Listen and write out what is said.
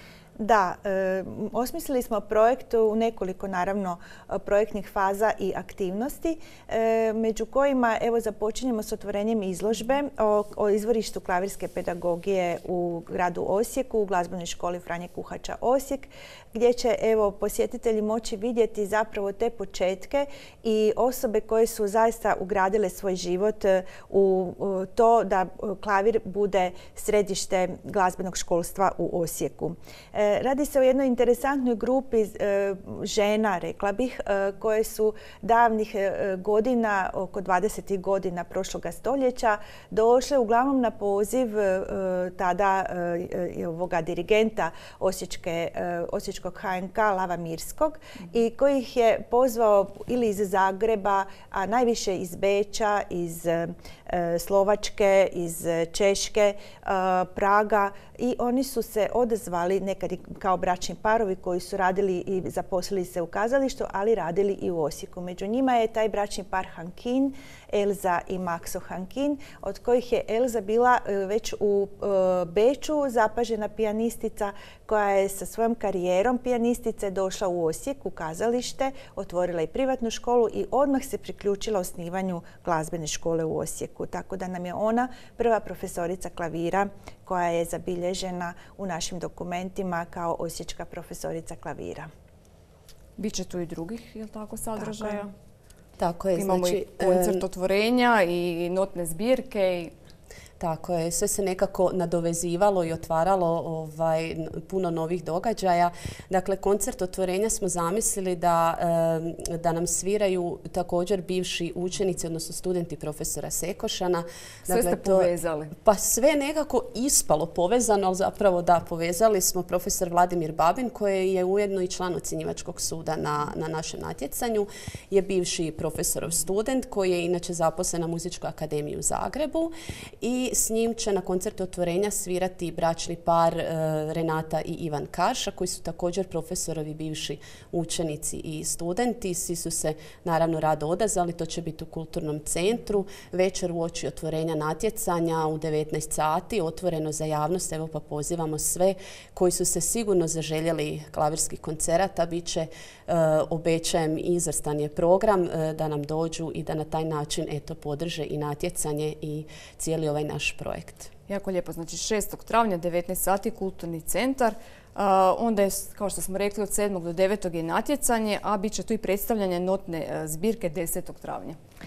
Da, e, osmislili smo projekt u nekoliko naravno projektnih faza i aktivnosti, e, među kojima evo započinjemo s otvorenjem izložbe o, izvorištu klavirske pedagogije u gradu Osijeku, u glazbenoj školi Franje Kuhača Osijek, gdje će evo posjetitelji moći vidjeti zapravo te početke i osobe koje su zaista ugradile svoj život e, u to da klavir bude središte glazbenog školstva u Osijeku. Radi se o jednoj interesantnoj grupi e, žena, rekla bih, e, koje su davnih e, godina, oko 20. godina prošloga stoljeća, došle uglavnom na poziv tada ovoga dirigenta Osječkog HNK Lava Mirskog i koji ih je pozvao ili iz Zagreba, a najviše iz Beča, iz Slovačke, iz Češke, Praga i oni su se odazvali kao bračni parovi koji su radili i zaposlili se u kazalištu, ali radili i u Osijeku. Među njima je taj bračni par Hankin, Elza i Maxo Hankin, od kojih je Elza bila e, već u e, Beču zapažena pijanistica koja je sa svojom karijerom pijanistice došla u Osijek u kazalište, otvorila i privatnu školu i odmah se priključila osnivanju glazbene škole u Osijeku. Tako da nam je ona prva profesorica klavira koja je zabilježena u našim dokumentima kao osječka profesorica klavira. Biće tu i drugih, je tako, sadržaja? Tako je. Imamo znači, i koncert otvorenja i notne zbirke i tako je, sve se nekako nadovezivalo i otvaralo ovaj, puno novih događaja. Dakle, koncert otvorenja smo zamislili da, da nam sviraju također bivši učenici, odnosno studenti profesora Sekošana. Sve dakle, ste povezali? Pa sve nekako ispalo povezano, ali zapravo da, povezali smo profesor Vladimir Babin koji je ujedno i član ocjenjivačkog suda na, na našem natjecanju. Je bivši profesorov student koji je inače zaposlen na Muzičkoj akademiji u Zagrebu i s njim će na koncertu otvorenja svirati bračni par e, Renata i Ivan Karša koji su također profesorovi bivši učenici i studenti. Svi su se naravno rado odazvali, to će biti u kulturnom centru. Večer u oči otvorenja natjecanja u 19 sati, otvoreno za javnost. Evo pa pozivamo sve koji su se sigurno zaželjeli klavirskih koncerata. Biće e, obećajem izvrstan je program e, da nam dođu i da na taj način eto podrže i natjecanje i cijeli ovaj naš naš projekt. Jako lijepo. Znači 6. travnja 19 sati kulturni centar. onda je, kao što smo rekli, od 7. do 9. je natjecanje, a bit će tu i predstavljanje notne e, zbirke 10. travnja.